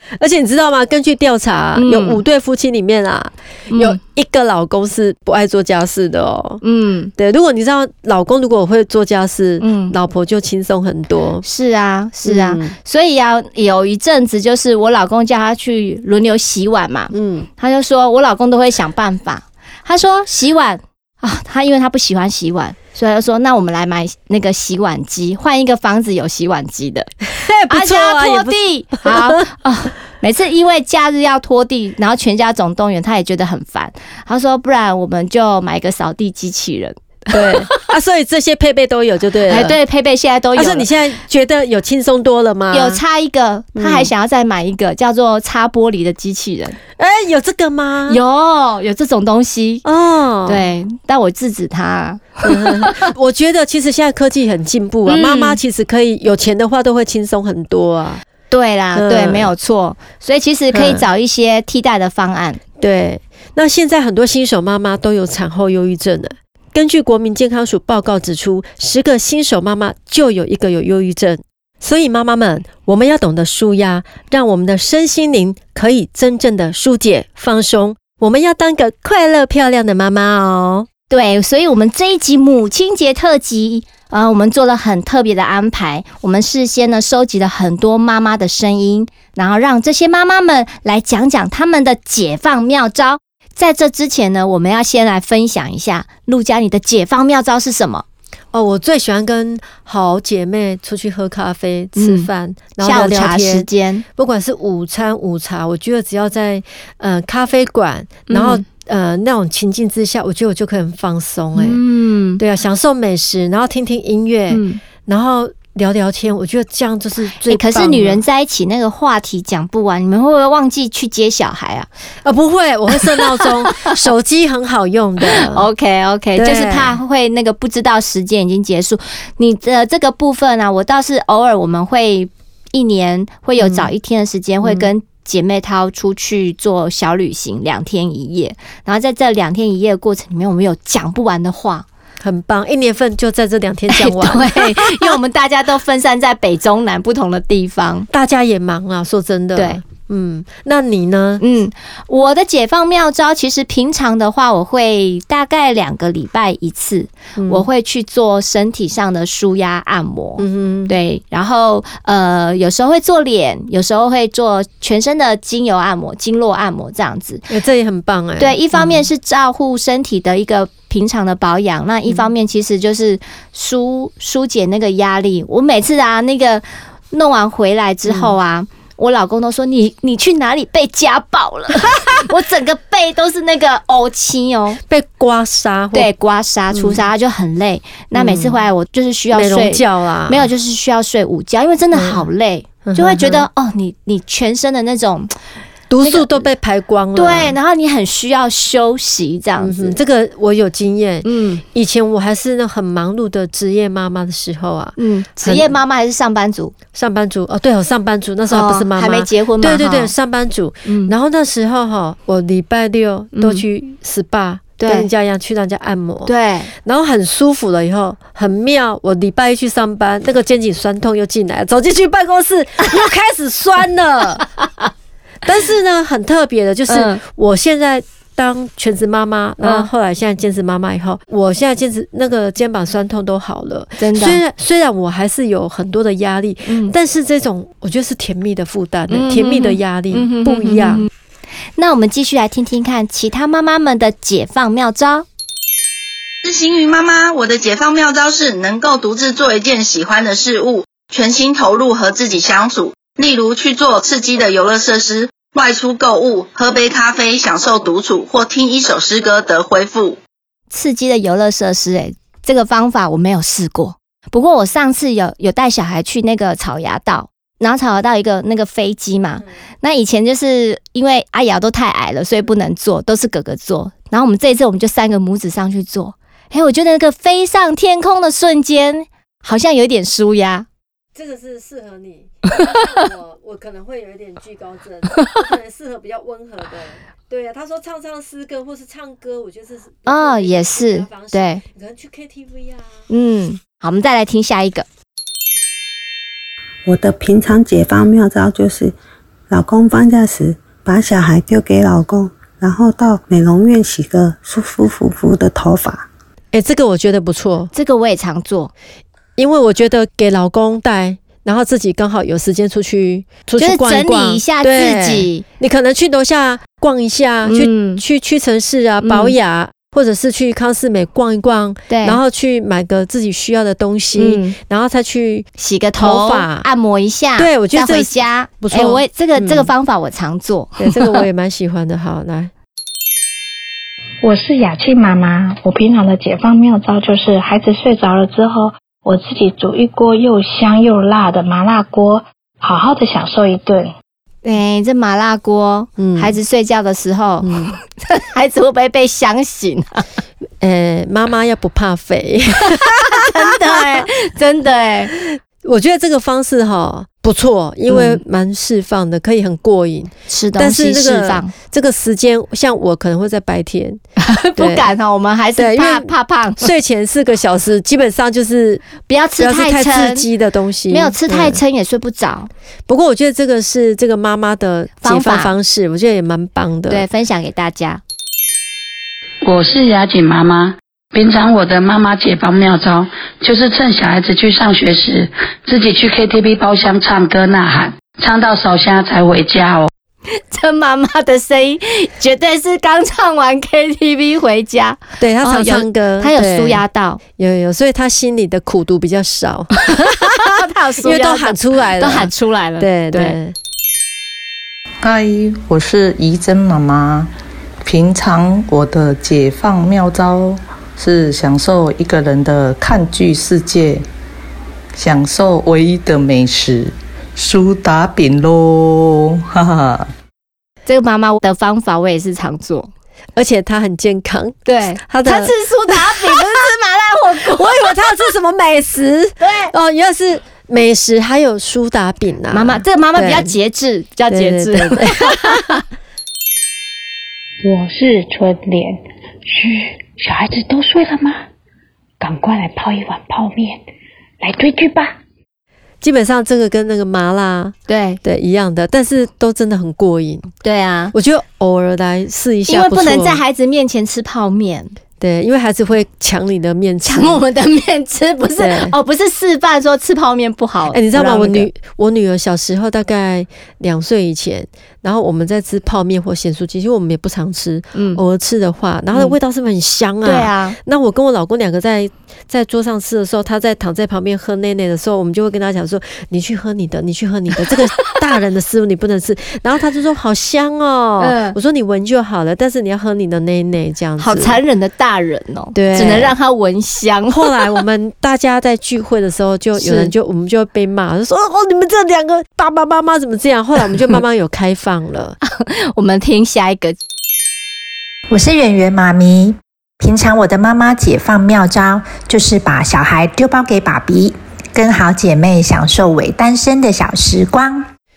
而且你知道吗？根据调查，嗯有五对夫妻里面啊，有一个老公是不爱做家事的哦。嗯对，如果你知道老公如果会做家事，嗯。老婆就轻松很多。是啊，是啊，嗯所以啊，有一阵子就是我老公叫他去轮流洗碗嘛，嗯，他就说我老公都会想办法。他说洗碗啊，他因为他不喜欢洗碗，所以他就说那我们来买那个洗碗机，换一个房子有洗碗机的，哎， 不错而啊，且也要不 拖地。好啊，每次因为假日要拖地，然后全家总动员，他也觉得很烦。他说不然我们就买一个扫地机器人。 对啊，所以这些配备都有就对了。哎，。对，佩佩现在都有但了。是你啊嗯现在觉得有轻松多了吗？有差一个，他还想要再买一个叫做擦玻璃的机器人，哎、有这个吗？有有这种东西，哦，，对，但我制止他，我觉得其实现在科技很进步啊，嗯妈妈、其实可以有钱的话都会轻松很多啊。对啦，嗯对，没有错。所以其实可以嗯找一些替代的方案。对，那现在很多新手妈妈都有产后忧郁症的。根据国民健康署报告指出，十个新手妈妈就有一个有忧郁症。所以妈妈们，我们要懂得舒压，让我们的身心灵可以真正的疏解放松。我们要当个快乐漂亮的妈妈哦。对，所以我们这一集母亲节特辑，呃，我们做了很特别的安排。我们事先呢收集了很多妈妈的声音，然后让这些妈妈们来讲讲他们的解放妙招。在这之前呢，我们要先来分享一下陆佳你的解放妙招是什么？哦，我最喜欢跟好姐妹出去喝咖啡、吃嗯饭，然下后午聊聊茶时天。间，不管是午餐、午茶，我觉得只要在呃咖啡馆，然后、嗯呃那种情境之下，我觉得我就可以很放松、欸。哎、嗯，对啊，享受美食，然后听听音乐，嗯，然后聊聊天，我觉得这样就是最欸棒可了、是女人在一起那个话题讲不完，你们会不会忘记去接小孩啊？啊，不会，我会设闹钟，手机很好用的。 OK OK，嗯对就是怕会那个不知道时间已经结束。你的这个部分啊，我倒是偶尔我们会一年会有找一天的时间，会跟姐妹淘出去做小旅行两天一夜。然后在这两天一夜的过程里面，我们有讲不完的话，很棒，一年份就在这两天讲完。 对，因为我们大家都分散在北中南不同的地方。大家也忙啊，说真的。对，嗯，那你呢？嗯，我的解放妙招，其实平常的话，我会大概两个礼拜一次，我会去做身体上的舒压按摩。嗯哼，对，然后呃，有时候会做脸，有时候会做全身的精油按摩、经络按摩这样子。哎这也很棒哎、对，一方面是照顾身体的一个平常的保养，嗯那一方面其实就是疏疏解那个压力。我每次啊，那个弄完回来之后啊。嗯我老公都说你你去哪里被家暴了， 我整个背都是那个呕青哦，被刮痧或对，刮痧、出痧就很累。那每次回来我就是需要嗯美睡容觉啦，没有，就是需要睡午觉，因为真的好累，嗯就会觉得哦，你你全身的那种毒那素个都被排光了。对，然后你很需要休息这样嗯子哼，。这个我有经验。嗯以前我还是那很忙碌的职业妈妈的时候啊，嗯，职很业妈妈还是上班族？上班族哦，对哦，上班族那时候还不是妈妈，还没结婚嘛？对对对，哈，上班族。嗯然后那时候哈，我礼拜六都去 SPA、对跟人家一样去让人家按摩，，对，然后很舒服了以后，很妙。我礼拜一去上班，那个肩颈酸痛又进来，走进去办公室 又开始酸了。 但是呢，很特别的就是嗯，我现在。当全职妈妈，嗯然后后来现在兼职妈妈以后，我现在兼职那个肩膀酸痛都好了。真的虽然虽然我还是有很多的压力，嗯但是这种我觉得是甜蜜的负担欸嗯，甜蜜的压力嗯不一样。那我们继续来听听看其他妈妈们的解放妙招。是星云妈妈，我的解放妙招是能够独自做一件喜欢的事物，全心投入和自己相处。例如去做刺激的游乐设施，外出购物，喝杯咖啡，享受独处，或听一首诗歌得恢复。刺激的游乐设施、欸，这个方法我没有试过。不过我上次有有带小孩去那个草芽道，然后草芽道一个那个飞机嘛，那以前就是因为阿瑶都太矮了，所以不能坐，都是哥哥坐。然后我们这一次我们就三个母子上去坐，哎、我觉得那个飞上天空的瞬间，好像有一点舒压。这个是适合你， 像我我可能会有一点惧高症，我可能适合比较温和的。对呀、啊，他说唱唱诗歌或是唱歌，我觉得这是哦，也是，，对，可能去 KTV 啊。嗯，好，我们再来听下一个。我的平常解放妙招就是，老公放假时把小孩丢给老公，然后到美容院洗个舒舒服服的头发。哎、这个我觉得不错，这个我也常做，因为我觉得给老公带。然后自己刚好有时间出去出就是去逛整逛，理一下对自，己，你可能去楼下逛一下，嗯去去屈臣氏啊、嗯保雅，或者是去康士美逛一逛，对，然后去买个自己需要的东西，嗯然后再去洗个头头发按摩一下，对我觉得再这回是家不错哎我也这个、嗯这个方法我常做， 对，这个我也蛮喜欢的。好，来，我是雅庆妈妈，我平常的解放妙招就是，孩子睡着了之后，我自己煮一锅又香又辣的麻辣锅，好好的享受一顿。哎，这麻辣锅，嗯孩子睡觉的时候，嗯，孩子会不会被香 醒、啊？呃，妈妈要不怕肥， 真的哎，真的哎，我觉得这个方式哈不错，因为嗯蛮释放的，可以很过瘾。吃东但是西那释个放，这个时间，像我可能会在白天 不对敢哦，我们还是对因怕为怕胖，睡前四个小时，基本上就是不要不吃要吃太撑，刺激的东西，没有吃太对撑也睡不着。不过我觉得这个是这个妈妈的解方法放方式，我觉得也蛮棒的。对，，分享给大家。我是雅锦妈妈。平常我的妈妈解放妙招，就是趁小孩子去上学时，自己去 KTV 包厢唱歌呐喊，唱到烧瞎才回家哦。这妈妈的声 音绝对是刚唱完 KTV 回家，对她哦常有唱歌，她嗯有对舒压， 到，有有，所以她心里的苦毒比较少，她有 舒因为压到，都喊出来了，都喊出来了，对对，嗨，我是怡珍妈妈。平常我的解放妙招是享受一个人的看剧世界，享受唯一的美食苏打饼喽，哈哈。这个妈妈的方法我也是常做。而且她很健康。对，她的她吃苏打饼，不是吃麻辣火 锅。我以为她要吃什么美食， 对，哦，原来是美食，还有苏打饼啊。 妈妈，这个妈妈比对较节制，比较节制。对对对我是春莲，嘘，小孩子都睡了吗？赶快来泡一碗泡面，来追剧吧。基本上这个跟那个麻辣 对对一样的，但是都真的很过瘾。对啊，我觉得偶尔来试一下，因为不能错在孩子面前吃泡面，对，因为孩子会抢你的面吃，抢我们的面吃，不是对哦，不是示范说吃泡面不好。 哎、你知道吗？不我让那个女我女儿小时候大概两岁以前，然后我们在吃泡面或咸酥鸡，其实我们也不常吃，嗯偶尔吃的话，然后的味道是不是很香啊？对。啊，那我跟我老公两个在在桌上吃的时候，他在躺在旁边喝奶奶的时候，我们就会跟他讲说：“你去喝你的，你去喝你的，这个大人的食物你不能吃。” 然后他就说：“好香哦。嗯我说：“你闻就好了，但是你要喝你的奶奶这样子。”好残忍的大人哦，对只能让他闻香。 后来我们大家在聚会的时候，就是有人就我们就被骂，就说哦，你们这两个爸爸妈妈怎么这样？后来我们就慢慢有开放了， 啊我们听下一个，我是圆圆妈咪。平常我的妈妈解放妙招就是把小孩丢包给爸比，跟好姐妹享受伪单身的小时光。